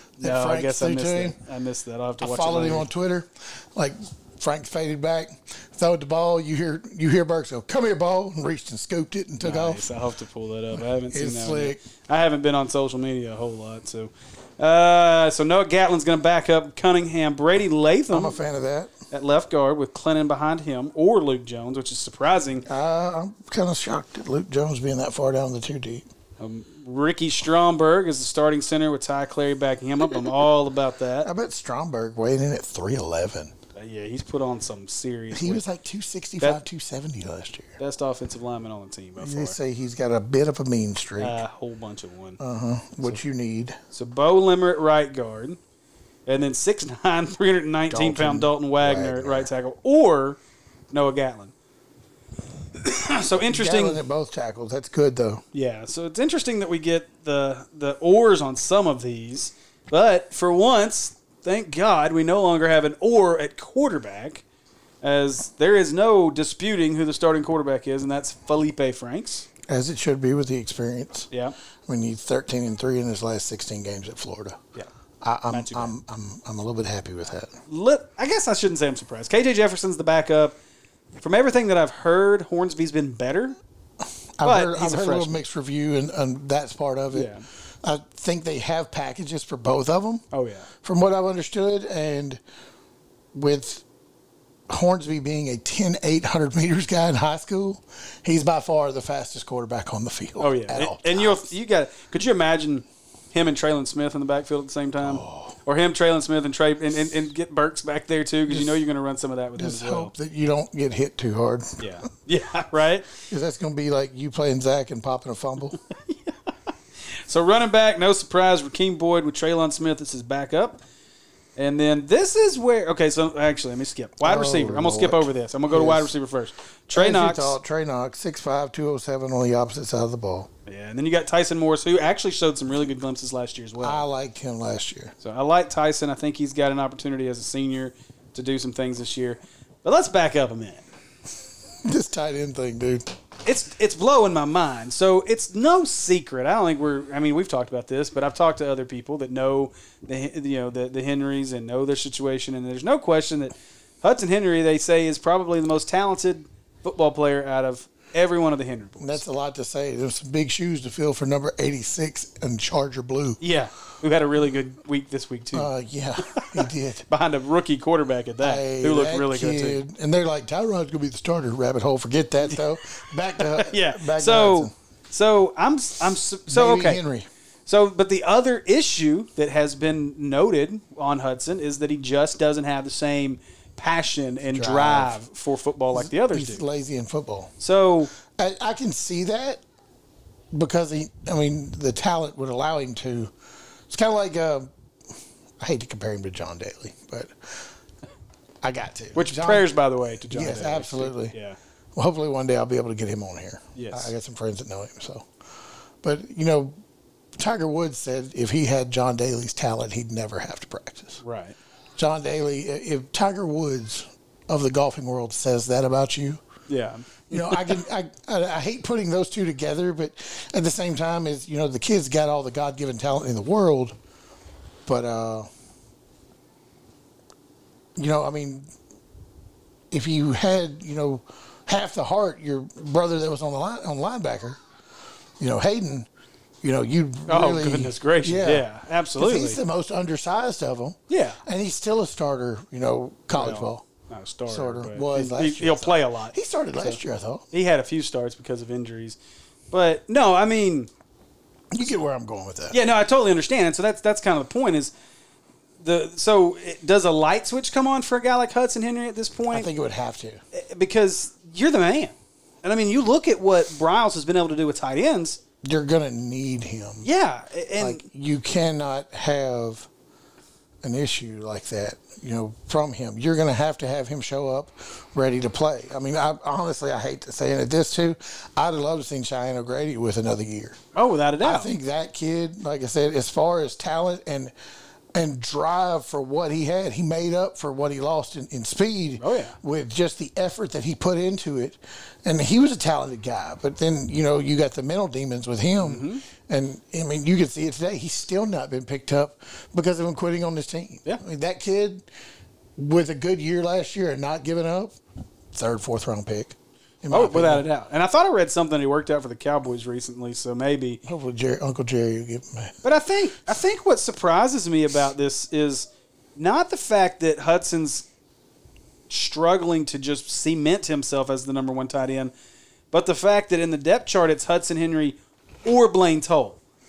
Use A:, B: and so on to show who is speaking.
A: That
B: No, I
A: Frank
B: guess I
A: threw
B: missed
A: to
B: that.
A: him.
B: I missed that. I'll have to
A: I
B: watch
A: followed
B: it
A: him
B: later.
A: on Twitter. Like Frank faded back, throwed the ball. You hear you hear Burks go, "Come here, ball," and reached and scooped it and took
B: Nice.
A: off.
B: I'll have to pull that up. I haven't seen
A: It's
B: that.
A: slick.
B: One. I haven't been on social media a whole lot. So, uh, so Noah Gatlin's going to back up Cunningham. Brady Latham
A: I'm a fan of that.
B: at left guard with Clinton behind him or Luke Jones, which is surprising.
A: Uh, I'm kind of shocked at Luke Jones being that far down the two deep.
B: Um, Ricky Stromberg is the starting center with Ty Clary backing him up. I'm all about that.
A: I bet Stromberg weighing in at 311.
B: Uh, yeah, he's put on some serious.
A: He
B: weight.
A: was like 265,
B: That-
A: 270 last year.
B: best offensive lineman on the team by
A: They
B: far.
A: say he's got a bit of a mean streak,
B: A whole bunch of one.
A: Uh, which you need.
B: So Bo Limmer at right guard, and then 6'9", 319 pound
A: Dalton
B: Dalton Wagner, at
A: Wagner.
B: right tackle, or Noah Gatlin. so interesting.
A: Gatlin at both tackles. That's good, though.
B: Yeah, so it's interesting that we get the the oars on some of these, but for once, thank God we no longer have an oar at quarterback. as there is no disputing who the starting quarterback is, and that's Felipe Franks.
A: as it should be with the experience.
B: Yeah.
A: When you 13 and three in his last 16 games at Florida,
B: Yeah.
A: I, I'm,
B: too bad.
A: I'm I'm I'm a little bit happy with that.
B: Let, I guess I shouldn't say I'm surprised. KJ Jefferson's the backup. From everything that I've heard, Hornsby's been better. But
A: I've heard,
B: he's
A: I've
B: a
A: heard a little
B: freshman.
A: mixed review, and, and that's part of it.
B: Yeah.
A: I think they have packages for both of them.
B: Oh, yeah.
A: From what I've understood, and with Hornsby being a 10 800 meters guy in high school, he's by far the fastest quarterback on the field.
B: Oh yeah,
A: At
B: and,
A: all
B: and you'll you got. Could you imagine him and Traylon Smith in the backfield at the same time,
A: Oh.
B: or him Traylon Smith and Trey and, and, and get Burks back there too? Because you know you're going to run some of that with him
A: Just
B: as well.
A: hope that you don't get hit too hard.
B: Yeah, yeah, right.
A: Because that's going to be like you playing Zach and popping a fumble.
B: So running back, no surprise, Raheem Boyd with Traylon Smith as his backup. And then this is where okay, so actually let me skip wide
A: Oh,
B: receiver. I'm gonna skip
A: Lord.
B: over this. I'm gonna go to wide
A: Yes.
B: receiver first. Trey
A: As you
B: Knox,
A: thought, Trey Knox, 6'5, 207 on the opposite side of the ball.
B: yeah, and then you got Tyson Morris, who actually showed some really good glimpses last year as well.
A: I liked him last year.
B: So I like Tyson. I think he's got an opportunity as a senior to do some things this year. But let's back up a minute.
A: this tight end thing, dude.
B: It's it's blowing my mind. So it's no secret. I don't think we're. I mean, we've talked about this, but I've talked to other people that know the you know the the Henrys and know their situation. And there's no question that Hudson Henry, they say, is probably the most talented football player out of every one of the Henry boys.
A: That's a lot to say. There's some big shoes to fill for number 86 and Charger Blue.
B: yeah, who had a really good week this week too,
A: Uh, yeah, he did.
B: behind a rookie quarterback at that,
A: Hey,
B: who looked
A: that
B: really good too.
A: kid- And they're like, Tyrod's going to be the starter. Rabbit hole. Forget that, though. Back to
B: yeah.
A: Back to
B: so,
A: Hudson.
B: so I'm s- I'm s- so
A: Maybe
B: okay.
A: Henry.
B: So, but the other issue that has been noted on Hudson is that he just doesn't have the same passion and drive,
A: Drive.
B: for football like the others
A: He's
B: do.
A: lazy in football.
B: So,
A: I, I can see that because he, I mean, the talent would allow him to. It's kind of like, uh, I hate to compare him to John Daly, but I got to.
B: which
A: John-
B: prayers, by the way, to John.
A: Yes,
B: Daly.
A: absolutely.
B: Yeah.
A: Well, hopefully one day I'll be able to get him on here.
B: Yes.
A: I, I got some friends that know him, so. But you know, Tiger Woods said if he had John Daly's talent, he'd never have to practice.
B: Right.
A: John Daly, i- if Tiger Woods of the golfing world says that about you,
B: Yeah.
A: you know, I can I, I I hate putting those two together, but at the same time, is you know the kid's got all the God given talent in the world, but uh, you know, I mean, if you had you know half the heart your brother that was on the line on linebacker, you know Hayden, you know you
B: Oh
A: really,
B: goodness gracious! Yeah,
A: 'Cause
B: absolutely.
A: he's the most undersized of them,
B: Yeah.
A: and he's still a starter, you know, college ball.
B: Not a starter,
A: Sort of
B: but
A: was
B: he-
A: last
B: he,
A: year,
B: will
A: so.
B: play a lot.
A: He started last year, I thought.
B: He had a few starts because of injuries, but no, I mean.
A: You get where I'm going with that.
B: Yeah, no, I totally understand. And so that's that's kind of the point is the so it, does a light switch come on for a guy like Hudson Henry at this
A: I
B: point?
A: think it would have to.
B: because you're the man. And I mean, you look at what Bryles has been able to do with tight ends.
A: You're gonna need him.
B: Yeah, and
A: Like you cannot have an issue like that, you know, from him. You're gonna have to have him show up ready to play. I mean, I honestly I hate to say it this too. I'd have loved to see Cheyenne O'Grady with another year.
B: oh, without a doubt,
A: I think that kid, like I said, as far as talent and and drive for what he had, he made up for what he lost in, in speed.
B: Oh, yeah.
A: with just the effort that he put into it, and he was a talented guy. But then you know you got the mental demons with him,
B: Mm-hmm.
A: and I mean you can see it today. He's still not been picked up because of him quitting on this team.
B: Yeah.
A: I mean that kid with a good year last year and not giving up, third fourth round pick. in my
B: oh,
A: opinion.
B: without a doubt. And I thought I read something that worked out for the Cowboys recently, so maybe.
A: Hopefully, Jerry, Uncle Jerry will give him. a-
B: But I think I think what surprises me about this is not the fact that Hudson's struggling to just cement himself as the number one tight end, but the fact that in the depth chart it's Hudson Henry or Blaine Toll.